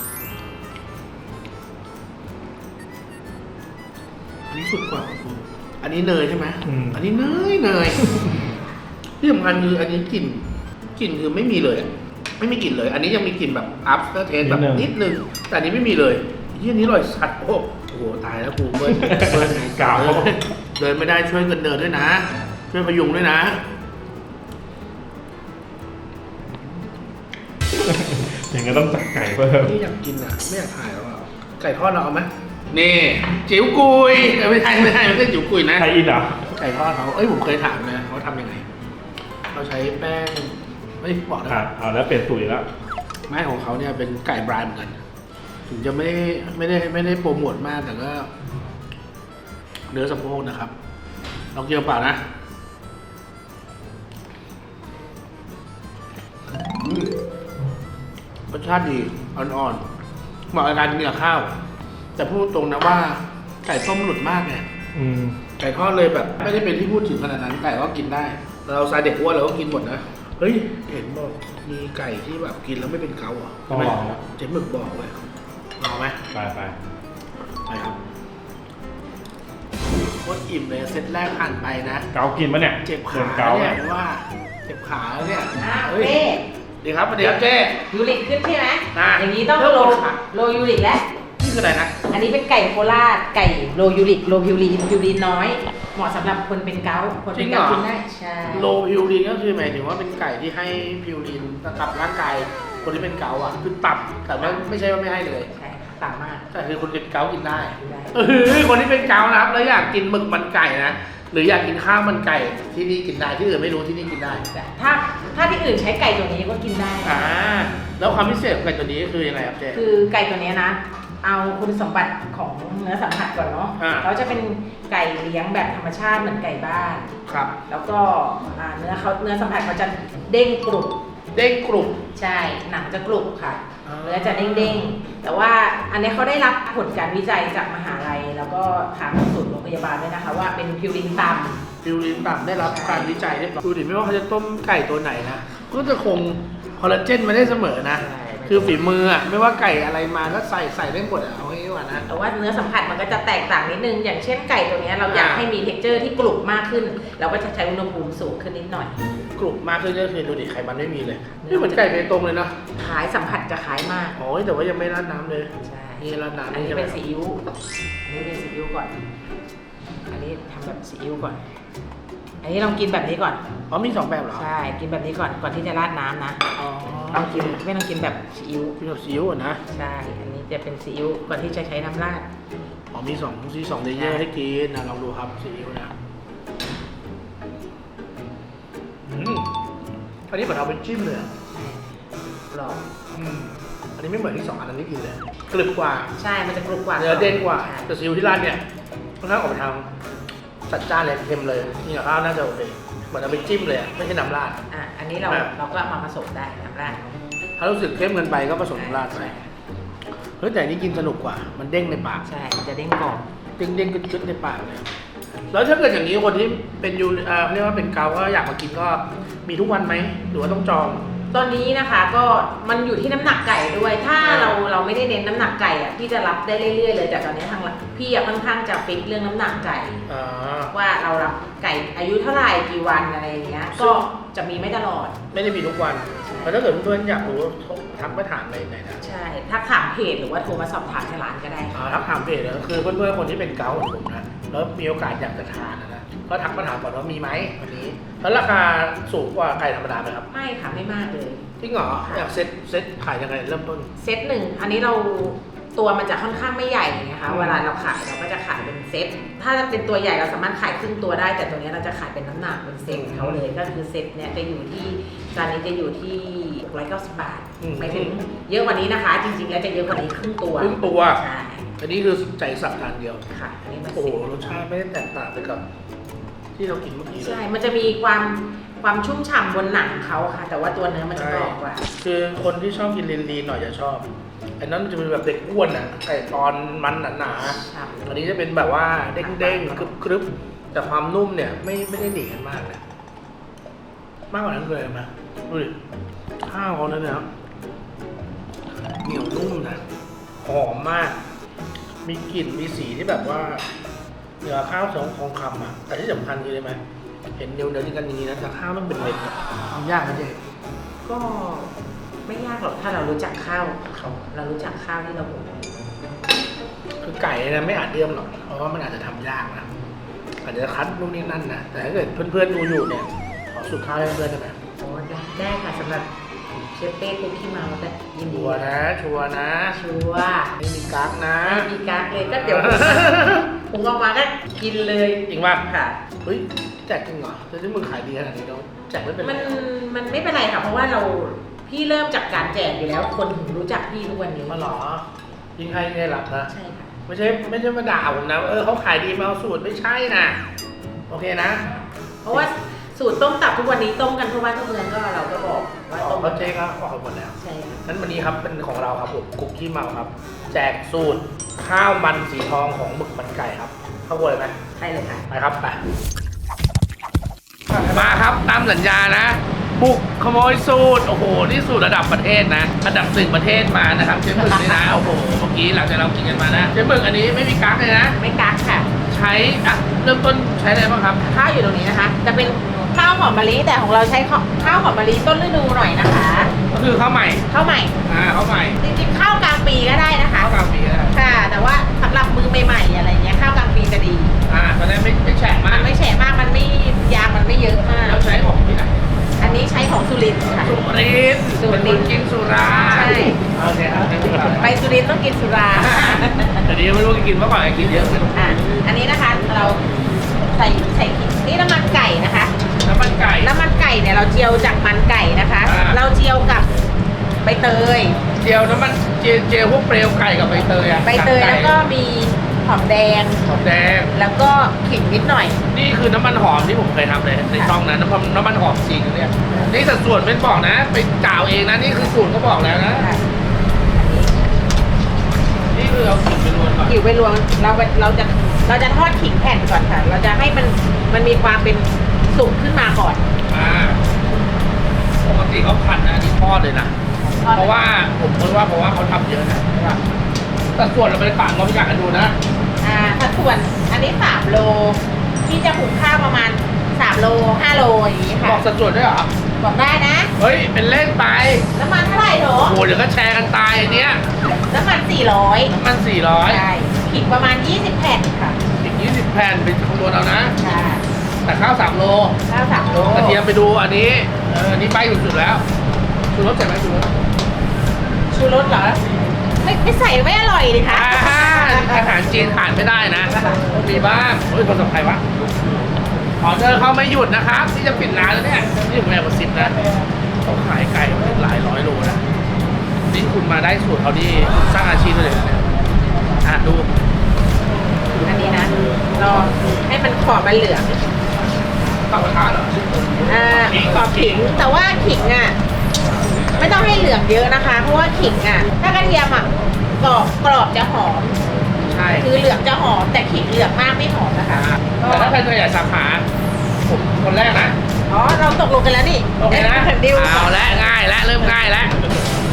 สุดกว่าครับผมอันนี้เนยใช่ไหมอืม อันนี้เนยเนย ที่สำคัญคืออันนี้กลิ่นกลิ่นคือไม่มีเลยอะไม่มีกลิ่นเลย อันนี้ยังมีกลิ่นแบบ after taste แบบนิดนึง แต่อันนี้ไม่มีเลยที่อันนี้อร่อยสัตว์โอ้โหตายแล้วกูเบิ้ลเบิ้ลกาว เดินไม่ได้ช่วยกันเดินด้วยนะ ช่วยพยุงด้วยนะ อย่างงั้นต้องจัดไก่เพิ่ม นี่อยากกินอะ ไม่อยากถ่ายแล้วอะไก่ทอดเราเอาไหม นี่จิ๋วกุยเอ้ยไม่ใช่ไม่ใช่ไม่ใช่จิ๋วกุยนะไทยอินเหรอไก่ทอดเขาเอ้ยผมเคยถามนะเขาทำยังไงเขาใช้แป้งไม่บอกนะอะเอาแล้วเปลี่ยนสูตรอีกแล้วไม้ของเขาเนี่ยเป็นไก่บรายเหมือนกันถึงจะไม่ได้ไม่ได้ไม่ได้โปรโมทมากแต่ก็เนื้อสะโพกนะครับลองกินเปล่านะอืมรสชาติดีอ่อนๆเหมาะกับการกินกับข้าว แต่พูดตรงนะว่าไก่ต้มหลุดมากไงอืมไก่ทอดเลยแบบ ไม่ได้เป็นที่พูดถึงขนาดนั้นไก่ก็กินได้แต่เราซายเด็กอ้วนเราก็กินหมดนะเฮ้ยเห็นบอกมีไก่ที่แบบกินแล้วไม่เป็นเกาเหรอะต้องลองนะ เจ๊หมึกบอกเลยลองไหมไปไปไปครับโคตรอิ่มเลยเซตแรกผ่านไปนะ เกากินปะเนี่ยเจ็บโดขานเกาเนี่เนี่ยยว่าเจ็บขาแล้วเนี่ยอ้าวเฮ้ยเป้ดีครับสวัสดีครับเจ๊ ยูริกขึ้นใช่ไหมอ่าอย่างนี้ต้องเริ่มโลปวดขาโลยูริกแล้วนี่ คืออะไรนะ อันนี้เป็นไก่โคราชไก่โลยูริกโลพิวรีนพิวรีนน้อย เหมาะสำหรับคนเป็นเกาต์คนเป็นเกาต์กินได้ใช่โลพิวรินก็คือหมายถึงว่าเป็นไก่ที่ให้พิวรินกับร่างกายคนที่เป็นเกาต์อะคือตับแต่ไม่ไม่ใช่ว่าไม่ให้เลย ใช่ต่ำมากแต่คือคนเป็นเกาต์กินได้กินได้เออคนที่เป็นเกาต์นะครับแล้วอยากกินหมึกมันไก่นะหรืออยากกินข้าวมันไก่ที่นี่กินได้ที่อื่นไม่รู้ที่นี่กินได้แต่ถ้าถ้าที่อื่นใช้ไก่ตัวนี้ก็กินได้ อ่าแล้วความพิเศษของไก่ตัวนี้คือยังไงครับเจ๊คือไก่ตัวเนี้ยนะ เอาคุณสมบัติของเนื้อสัมผัสก่อนเนาะอ่า เขาจะเป็นไก่เลี้ยงแบบธรรมชาติเหมือนไก่บ้าน ครับ แล้วก็อ่าเนื้อเขาเนื้อสัมผัสเขาจะเด้งกรุบเด้งกรุบ ใช่หนังจะกรุบค่ะอ่า เนื้อจะเด้งๆแต่ว่าอันนี้เขาได้รับผลการวิจัยจากมหาลัย แล้วก็ทางศูนย์โรงพยาบาลด้วยนะคะ ว่าเป็นพิวรินต่ำ ฟิวลินต่ำได้รับการวิจัยเรียบร้อยดูดิไม่ว่าเขาจะต้มไก่ตัวไหนนะ ก็จะคงคอลลาเจนมาได้เสมอนะ ใช่ คือฝีมืออะไม่ว่าไก่อะไรมาก็ใส่ใส่ได้หมดอะเอาง่ายๆว่านะ แต่ว่าเนื้อสัมผัสมันก็จะแตกต่างนิดนึง อย่างเช่นไก่ตัวเนี้ยเราอยากอ่าให้มีเท็กเจอร์ที่กรุบมากขึ้น เราก็จะใช้อุณหภูมิสูงขึ้นนิดหน่อย กรุบมากขึ้นก็คือดูดิไขมันไม่มีเลยนี่เหมือนไก่เบตงเลยเนาะขายสัมผัสจะขายมาก โอ้ยแต่ว่ายังไม่ราดน้ำเลย ใช่ นี่ราดน้ำอันนี้ใช่ไหมเป็นซีอิ๊วอันนี้เป็นซีอิ๊วก่อน อันนี้ทำแบบซีอิ๊วก่อน อันนี้ลองกินแบบนี้ก่อน อ๋อมีสองแบบเหรอใช่ กินแบบนี้ก่อน ก่อนที่จะราดน้ำนะอ๋อต้องกินไม่ต้องกินแบบซีอิ๊วกินกับซีอิ๊วอะนะ ใช่ อันนี้จะเป็นซีอิ๊วก่อนที่จะใช้น้ำราด อ๋อมีสองซีสองเลเยอร์ให้กินนะลองดูครับซีอิ๊วนะอืมอันนี้เหมือนเอาเป็นจิ้มเลยอะลองอืมอันนี้ไม่เหมือนที่สองอันนั้นที่กินเลยกรึบกว่า ใช่ มันจะกรุบกว่าเนื้อเด้งกว่าใช่แต่ซีอิ๊วที่ร้านเนี่ยค่อนข้างออกไปทาง จัดจ้านเลยเค็มเลยนี่กับข้าวน่าจะโอเคเหมือนเอาไปจิ้มเลยอะไม่ใช่น้ำราด อะอันนี้เราอะเราก็เอามาผสมได้น้ำราดถ้ารู้สึกเข้มเกินไปก็ผสมน้ำราดไปเฮ้ยแต่อันนี้กินสนุกกว่า มันเด้งในปาก ใช่มันจะเด้งกรอบเด้งเด้งกึดๆในปากเลย แล้วถ้าเกิดอย่างนี้คนที่เป็นยูเอ่อเรียกว่าเป็นเกาก็อยากมากินก็มีทุกวันไหมหรือว่าต้องจอง ตอนนี้นะคะก็มันอยู่ที่น้ำหนักไก่ด้วย ถ้าอ่าเราเราไม่ได้เน้นน้ำหนักไก่อะพี่จะรับได้เรื่อยๆเลยแต่ตอนนี้ทางร้านพี่อะค่อนข้างจะฟิกเรื่องน้ำหนักไก่ อ่า ว่าเรารับไก่อายุเท่าไหร่กี่วันอะไรอย่างเงี้ยก็จะมีไม่ตลอด ไม่ได้มีทุกวันแต่ถ้าเกิดเพื่อนๆอยากรู้ทักมาถามในไหนนะใช่ถ้าถามเพจหรือว่าโทรมาสอบถามที่ร้านก็ได้อ่าทักถามเพจนะคือเพื่อนๆคนที่เป็นเกาเหมือนผมนะแล้วมีโอกาสอยากจะทานนะนะ ก็ทักมาถามก่อนว่ามีไหมวันนี้ แล้วราคาสูงกว่าไก่ธรรมดาไหมครับไม่ค่ะไม่มากเลย จริงเหรอค่ะ อยากเซ็ตเซ็ตขายยังไงเริ่มต้น เซตหนึ่งอันนี้เราตัวมันจะค่อนข้างไม่ใหญ่นะคะอืม เวลาเราขายเราก็จะขายเป็นเซตถ้าเป็นตัวใหญ่เราสามารถขายครึ่งตัวได้ แต่ตัวเนี้ยเราจะขายเป็นน้ำหนักเป็นเซตเขาเลยก็คือเซตเนี้ยจะอยู่ที่จานนี้จะอยู่ที่690บาทอืมหมายถึงเยอะกว่านี้นะคะ จริงๆแล้วจะเยอะกว่านี้ครึ่งตัวครึ่งตัว ใช่อันนี้คือใจสับทานเดียว ค่ะอันนี้มันโอ้โหเซตรสชาติไม่ได้แตกต่างไปกับ ที่เรากินเมื่อกี้เลใช่ยมันจะมีความความชุ่มฉ่ำบนหนังเขาค่ะ แต่ว่าตัวเนื้อมันจะกรอบกว่า คือคนที่ชอบกินลีนๆหน่อยจะชอบอันนั้นมันจะเป็นแบบเด็กอ้วนอะไก่ตอนมันหนาฉ่ๆอันนี้จะเป็นแบบว่าเด้งๆกรึบๆแต่ความนุ่มเนี่ยไม่ไม่ได้หนีกันมากนะมากกว่านั้นเลยนะดูดิข้าวเขาเนี่ยนะเหนียวนุ่มนะหอมมาก มีกลิ่นมีสีที่แบบว่า เหนือข้าวสองทองคำอะ แต่ที่สำคัญคืออะไรไหมเห็นเดียวเดียวกันอย่างนี้นะแต่ข้าวมันเป็นเม็ดอะทำยากนะเจ๊ำก็ไม่ยากหรอกถ้าเรารู้จักข้าวเขาเรารู้จักข้าวที่เราหุงคือไก่นะไม่อาจเลี่ยมหรอกเพราะว่ามันอาจจะทำยากนะอาจจะคัดนู่นนี่นั่นนะแต่ถ้าเกิดเพื่อนๆดูอยู่เนี่ยขอสูตรข้าวให้เพื่อนๆได้ไหมโอ้ได้ได้ค่ะสำหรับเชฟเป้คุกกี้เมาส์ได้ยินดีชัวร์นะชัวร์นะชัวร์ไม่มีกั๊กนะ ไม่มีการ์ดเลยก็เดี๋ยว หุงออกมาก็กินเลยจริงป่ะ ค่ะ เฮ้ยแจกจริงเหรอแต่ที่มึงขายดีขนาดนี้เราแจกไม่เป็นไรมันมันไม่เป็นไรค่ะ เพราะว่าเราพี่เริ่มจากการแจกอยู่แล้ว คนถึงรู้จักพี่ทุกวันนี้มาหรอ ยิงให้ไงหลับนะ ใช่ค่ะ ไม่ใช่ไม่ใช่มาด่าผมนะ เออเขาขายดีมาเอาสูตรไม่ใช่นะ โอเคนะเพราะว่าสูตรต้มตับทุกวันนี้ต้มกันทั่วบ้านทั่วเมืองก็เราก็บอกว่าออต้กมเขาเจ๊ก็ออกหมดแล้ว ใช่ค่ะ นั้นวันนี้ครับเป็นของเราครับผมคุกกี้เมาครับ แจกสูตร ข้าวมันสีทองของหมึกมันไก่ครับ เข้าวัวเลยไหมใช่เลยค่ะ ไปครับไปมาครับตามสัญญานะบุกขโมยสูตร โอ้โห นี่สูตรระดับประเทศนะอันดับหนึ่งประเทศมานะครับเจ๊หมึกนี่นะโอ้โหเมื่อกี้หลังจากเรากินกันมานะเจ๊หมึกอันนี้ไม่มีกั๊กเลยนะ ไม่กักค่ะ ใช้อะเริ่มต้นใช้อะไรบ้างครับ ข้าวอยู่ตรงนี้นะคะ จะเป็นข้าวหอมมะลิแต่ของเราใช้ข้าวข้าวหอมมะลิต้นฤดูหน่อยนะคะ ก็คือข้าวใหม่ข้าวใหม่ อ่าข้าวใหม่จริงๆข้าวกลางปีก็ได้นะคะ ข้าวกลางปีก็ได้ค่ะ แต่ว่าสำหรับมือใหม่ๆอะไรเงี้ยข้าวกลางปีจะดี อ่าตอนนี้ไม่ไม่แฉะมามักนไม่แฉะมากมันไม่ยางมันไม่เยอะมาก เราใช้ของที่ไหนอันนี้ใช้ของสุรินทร์ค่ะ สุรินทร์สุรินทร์ เป็นคนกินสุราใช่โอเคครับไปสุรินทร์ต้องกินสุรา แต่นี้ไม่รู้จะกินเมื่อก่อนกินเยอะขึ้นอะอันนี้นะคะเราใส่ใส่ขิงนี่น้ำมันไก่นะคะ น้ำมันไก่ น้ำมันไก่เนี่ยเราเจียวจากมันไก่นะคะอ่า เราเจียวกับใบเตย เจียวน้ำมันเจียวเจียวพวกเปลวไก่กับใบเตยอะใบเตยหนัแล้วงก็มีหอมแดง หอมแดง แล้วก็ขิงนิดหน่อย นี่คือน้ำมันหอมที่ผมเคยทำเลยในช่องนั้นน้ำมันน้ำมันหอมจริงเนี่ยนี่สัดส่วนเป็นบอกนะไปกล่าวเองนะนี่คือสูตรเขาบอกแล้วนะนี่คือเอาขิงไปรวนก่อนขิงไปรวมเราเราจะเราจะทอดขิงแผ่นก่อนค่ะ เราจะให้มันมันมีความเป็นสุกขึ้นมาก่อนอ่า ปกติเขาผัดนะอันนี่ทอดเลยนะ เพราะว่าผมคิดว่าเพราะว่าเขาทำเยอะนะใช่ป่ะสัดส่วนเราไปต่างเราอยากกันดูนะ อ่าถ้าส่วนอันนี้สามโล ที่จะหุงข้าวประมาณสามโลห้าโลอย่างนี้ค่ะ บอกสัดส่วนด้วยเหรอ บอกได้นะ เฮ้ย เป็นเล่นไปน้ำมันเท่าไหร่หรอโอ้โหเดี๋ยวก็แชร์กันตายอันเนี้ยน้ำมันสี่ร้อยน้ำมันสี่ร้อยใช่ขิงประมาณยี่สิบแผ่นค่ะอีกยี่สิบแผ่นเป็นคำนวณเอานะ ค่ะ แต่ข้าวสามโลข้าวสามโลกระเทียมไปดูอันนี้เอออันนี้ไปสุดๆแล้วชูรสใส่ไหมชูรสชูรสเหรอไม่ไม่ใส่ไม่อร่อยดิคะอ่าอาหารจีนผ่านไม่ได้นะมีบ้างเฮ้ยคนสับใครวะออเดอร์เขาไม่หยุดนะครับที่จะปิดร้านแล้วเนี่ยนี่ผมแอบกระซิบนะเขาขายไก่มาหลายร้อยโลนะนี่คุณมาได้สูตรเขานี่คุณสร้างอาชีพได้เลยนะเนี่ยอะดูอันนี้นะรอให้มันขอบมันเหลือง ตับกระทะเหรออ่าขอบขิงแต่ว่าขิงอะไม่ต้องให้เหลืองเยอะนะคะ เพราะว่าขิงอะ ถ้ากระเทียมอะกรอบกรอบจะหอม ใช่คือเหลืองจะหอม แต่ขิงเหลืองมากไม่หอมนะคะอะแต่ถ้าใครเคยอยากสาขาผมคนแรกนะ อ๋อ เราตกลงกันแล้วนี่โอเคนะดิวเอาละง่ายและเริ่มง่ายแล้ว